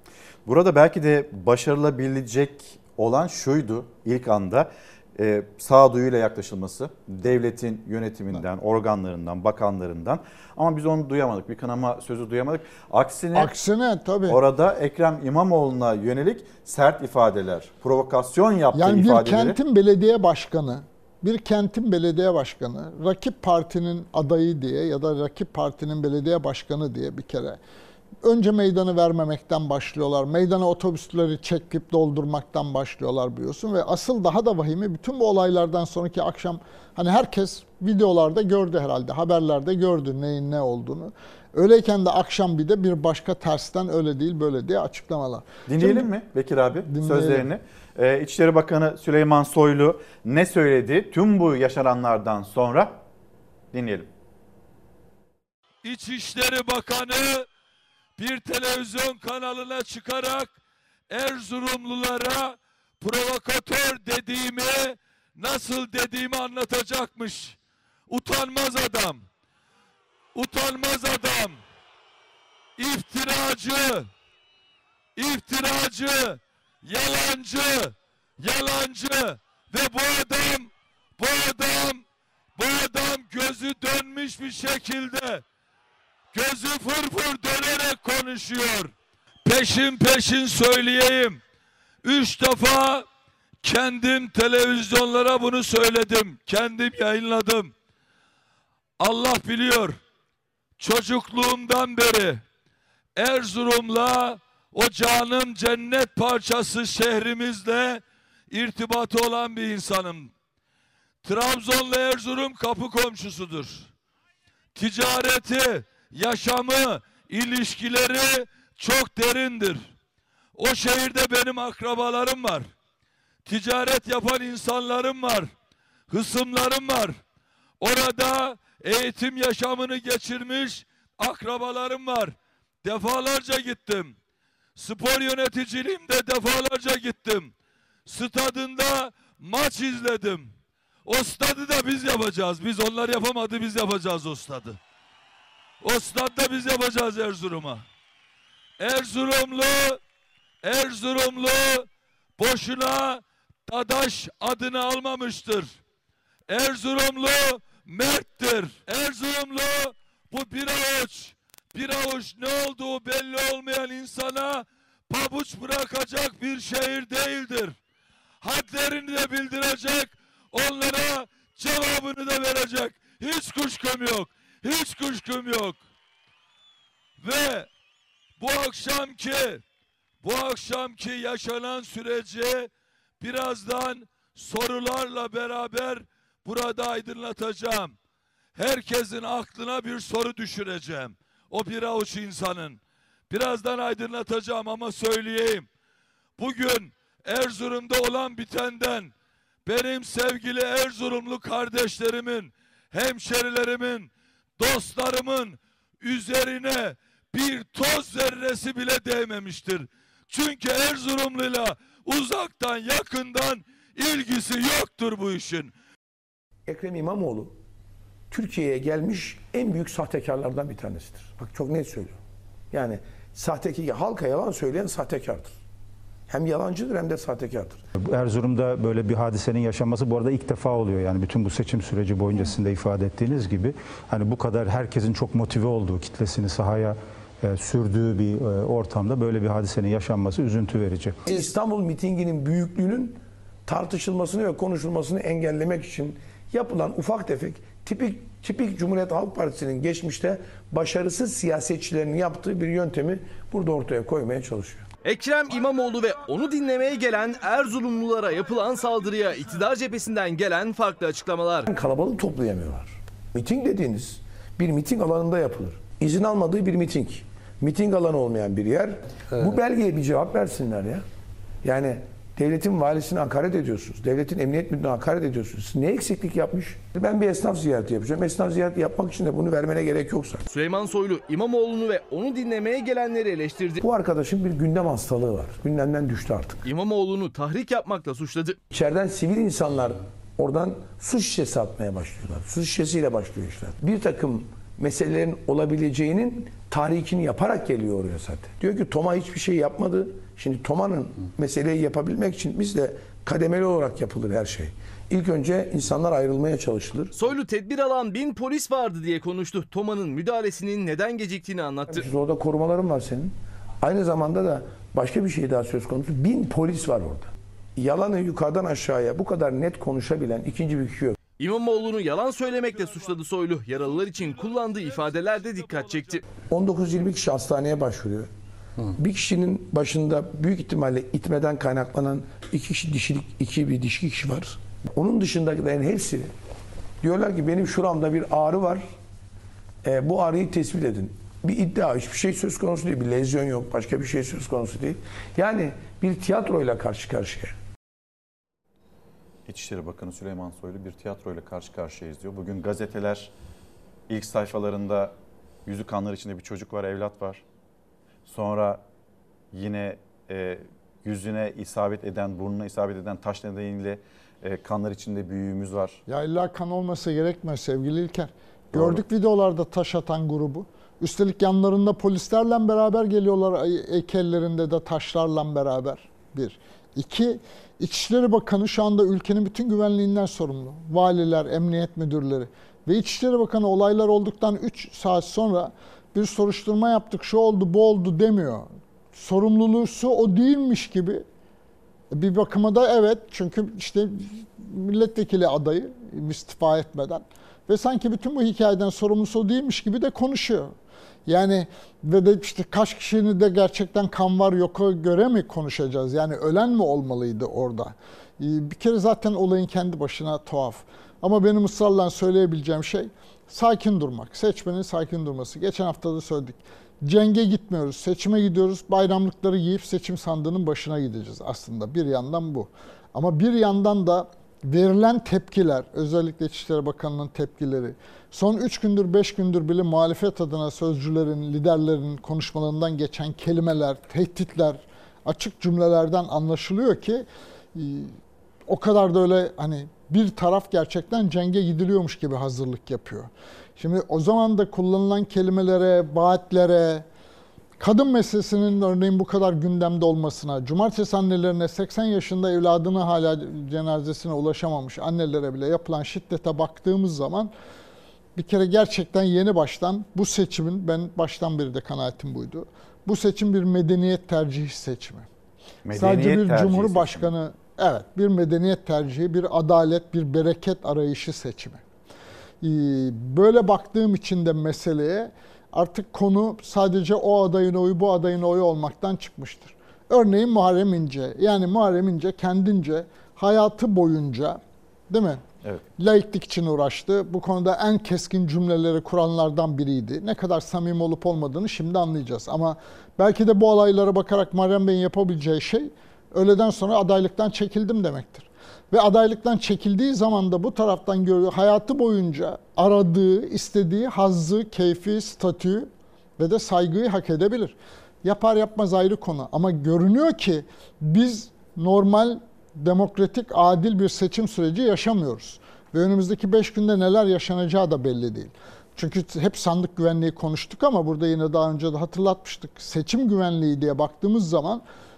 Burada belki de başarılabilecek olan şuydu ilk anda e, sağduyuyla yaklaşılması, devletin yönetiminden, organlarından, bakanlarından. Ama biz onu duyamadık, bir kınama sözü duyamadık. Aksine, Aksine tabii. orada Ekrem İmamoğlu'na yönelik sert ifadeler, provokasyon yaptığı Yani bir ifadeleri... kentin belediye başkanı, bir kentin belediye başkanı, rakip partinin adayı diye ya da rakip partinin belediye başkanı diye bir kere önce meydanı vermemekten başlıyorlar. Meydana otobüsleri çekip doldurmaktan başlıyorlar biliyorsun ve asıl daha da vahimi bütün bu olaylardan sonraki akşam hani herkes videolarda gördü herhalde, haberlerde gördü neyin ne olduğunu. Öyleyken de akşam bir de bir başka tersten öyle değil böyle diye açıklamalar. Dinleyelim Şimdi- mi Bekir abi Dinleyelim. sözlerini? Ee, İçişleri Bakanı Süleyman Soylu ne söyledi tüm bu yaşananlardan sonra? Dinleyelim. İçişleri Bakanı bir televizyon kanalına çıkarak Erzurumlulara provokatör dediğimi nasıl dediğimi anlatacakmış. Utanmaz adam. Utanmaz adam. İftiracı. İftiracı. Yalancı. Yalancı. Ve bu adam bu adam bu adam gözü dönmüş bir şekilde gözü fırfır dönerek konuşuyor. Peşin peşin söyleyeyim. Üç defa kendim televizyonlara bunu söyledim. Kendim yayınladım. Allah biliyor. Çocukluğumdan beri Erzurum'la o canım cennet parçası şehrimizle irtibatı olan bir insanım. Trabzon'la Erzurum kapı komşusudur. Ticareti, yaşamı, ilişkileri çok derindir. O şehirde benim akrabalarım var. Ticaret yapan insanlarım var. Hısımlarım var. Orada eğitim yaşamını geçirmiş akrabalarım var. Defalarca gittim. Spor yöneticiliğimde defalarca gittim. Stadında maç izledim. O stadı da biz yapacağız. Biz onlar yapamadı biz yapacağız o stadı. O stadda biz yapacağız Erzurum'a. Erzurumlu, Erzurumlu boşuna Dadaş adını almamıştır. Erzurumlu merttir. Erzurumlu bu bir avuç, bir avuç ne olduğu belli olmayan insana pabuç bırakacak bir şehir değildir. Hadlerini de bildirecek, onlara cevabını da verecek. Hiç kuşkum yok. Hiç kuşkum yok. Ve bu akşamki bu akşamki yaşanan süreci birazdan sorularla beraber burada aydınlatacağım. Herkesin aklına bir soru düşüreceğim. O bir avuç insanın. Birazdan aydınlatacağım ama söyleyeyim. Bugün Erzurum'da olan bitenden benim sevgili Erzurumlu kardeşlerimin, hemşerilerimin, dostlarımın üzerine bir toz zerresi bile değmemiştir. Çünkü Erzurumluyla uzaktan yakından ilgisi yoktur bu işin. Ekrem İmamoğlu Türkiye'ye gelmiş en büyük sahtekarlardan bir tanesidir. Bak çok net söylüyorum. Yani sahteki halka yalan söyleyen sahtekardır. Hem yalancıdır hem de sahtekardır. Erzurum'da böyle bir hadisenin yaşanması bu arada ilk defa oluyor. Yani bütün bu seçim süreci boyunca sizin de ifade ettiğiniz gibi hani bu kadar herkesin çok motive olduğu, kitlesini sahaya e, sürdüğü bir e, ortamda böyle bir hadisenin yaşanması üzüntü verici. İstanbul mitinginin büyüklüğünün tartışılmasını ve konuşulmasını engellemek için yapılan ufak tefek tipik tipik Cumhuriyet Halk Partisi'nin geçmişte başarısız siyasetçilerin yaptığı bir yöntemi burada ortaya koymaya çalışıyor. Ekrem İmamoğlu ve onu dinlemeye gelen Erzurumlulara yapılan saldırıya iktidar cephesinden gelen farklı açıklamalar. Kalabalık toplayamıyorlar. Miting dediğiniz bir miting alanında yapılır. İzin almadığı bir miting. Miting alanı olmayan bir yer. Bu belgeye bir cevap versinler ya. Yani devletin valisine hakaret ediyorsunuz. Devletin emniyet müdürüne hakaret ediyorsunuz. Ne eksiklik yapmış? Ben bir esnaf ziyareti yapacağım. Esnaf ziyareti yapmak için de bunu vermene gerek yoksa. Süleyman Soylu İmamoğlu'nu ve onu dinlemeye gelenleri eleştirdi. Bu arkadaşın bir gündem hastalığı var. Gündemden düştü artık. İmamoğlu'nu tahrik yapmakla suçladı. İçeriden sivil insanlar oradan su şişesi atmaya başlıyorlar. Su şişesiyle başlıyor işler. Bir takım meselelerin olabileceğinin tahrikini yaparak geliyor oraya zaten. Diyor ki Toma hiçbir şey yapmadı. Şimdi Toma'nın meseleyi yapabilmek için biz de kademeli olarak yapılır her şey. İlk önce insanlar ayrılmaya çalışılır. Soylu tedbir alan bin polis vardı diye konuştu. Toma'nın müdahalesinin neden geciktiğini anlattı. Şimdi orada korumaların var senin. Aynı zamanda da başka bir şey daha söz konusu. Bin polis var orada. Yalanı yukarıdan aşağıya bu kadar net konuşabilen ikinci bir kişi yok. İmamoğlu'nu yalan söylemekle suçladı Soylu. Yaralılar için kullandığı ifadelerde dikkat çekti. 19-20 kişi hastaneye başvuruyor. Bir kişinin başında büyük ihtimalle itmeden kaynaklanan iki kişi dişilik, iki bir dişi kişi var. Onun dışındakilerin hepsi diyorlar ki benim şuramda bir ağrı var. E, bu ağrıyı tespit edin. Bir iddia, hiçbir şey söz konusu değil. Bir lezyon yok, başka bir şey söz konusu değil. Yani bir tiyatroyla karşı karşıya. İçişleri Bakanı Süleyman Soylu bir tiyatroyla karşı karşıyayız diyor. Bugün gazeteler ilk sayfalarında yüzü kanlar içinde bir çocuk var, evlat var. Sonra yine e, yüzüne isabet eden, burnuna isabet eden taş nedeniyle e, kanlar içinde büyüğümüz var. Ya illa kan olması gerekmez sevgili İlker. Gördük videolarda taş atan grubu. Üstelik yanlarında polislerle beraber geliyorlar ay- ek ellerinde de taşlarla beraber. Bir. İki, İçişleri Bakanı şu anda ülkenin bütün güvenliğinden sorumlu. Valiler, emniyet müdürleri. Ve İçişleri Bakanı olaylar olduktan 3 saat sonra bir soruşturma yaptık, şu oldu, bu oldu demiyor. Sorumluluğu o değilmiş gibi bir bakıma da evet çünkü işte milletvekili adayı istifa etmeden ve sanki bütün bu hikayeden sorumlusu o değilmiş gibi de konuşuyor. Yani ve de işte kaç kişinin de gerçekten kan var yoka göre mi konuşacağız? Yani ölen mi olmalıydı orada? Ee, Bir kere zaten olayın kendi başına tuhaf. Ama benim ısrarla söyleyebileceğim şey sakin durmak. Seçmenin sakin durması. Geçen hafta da söyledik. Cenge gitmiyoruz, seçime gidiyoruz. Bayramlıkları giyip seçim sandığının başına gideceğiz aslında. Bir yandan bu. Ama bir yandan da verilen tepkiler, özellikle İçişleri Bakanı'nın tepkileri, son 3 gündür 5 gündür bile muhalefet adına sözcülerin, liderlerin konuşmalarından geçen kelimeler, tehditler, açık cümlelerden anlaşılıyor ki e, o kadar da öyle hani bir taraf gerçekten cenge gidiliyormuş gibi hazırlık yapıyor. Şimdi o zaman da kullanılan kelimelere, vaatlere, kadın meselesinin örneğin bu kadar gündemde olmasına, cumartesi annelerine 80 yaşında evladını hala cenazesine ulaşamamış annelere bile yapılan şiddete baktığımız zaman bir kere gerçekten yeni baştan bu seçimin ben baştan beri de kanaatim buydu. Bu seçim bir medeniyet tercihi seçimi. Medeniyet Sadece bir cumhurbaşkanı evet bir medeniyet tercihi, bir adalet, bir bereket arayışı seçimi. Ee, Böyle baktığım için de meseleye artık konu sadece o adayın oyu bu adayın oyu olmaktan çıkmıştır. Örneğin Muharrem İnce. Yani Muharrem İnce kendince hayatı boyunca değil mi? Evet. Laiklik için uğraştı. Bu konuda en keskin cümleleri kuranlardan biriydi. Ne kadar samimi olup olmadığını şimdi anlayacağız. Ama belki de bu olaylara bakarak Muharrem Bey'in yapabileceği şey öğleden sonra adaylıktan çekildim demektir. Ve adaylıktan çekildiği zaman da bu taraftan görüyor hayatı boyunca aradığı, istediği hazzı, keyfi, statü ve de saygıyı hak edebilir. Yapar yapmaz ayrı konu ama görünüyor ki biz normal, demokratik, adil bir seçim süreci yaşamıyoruz. Ve önümüzdeki 5 günde neler yaşanacağı da belli değil. Çünkü hep sandık güvenliği konuştuk ama burada yine daha önce de hatırlatmıştık. Seçim güvenliği diye baktığımız zaman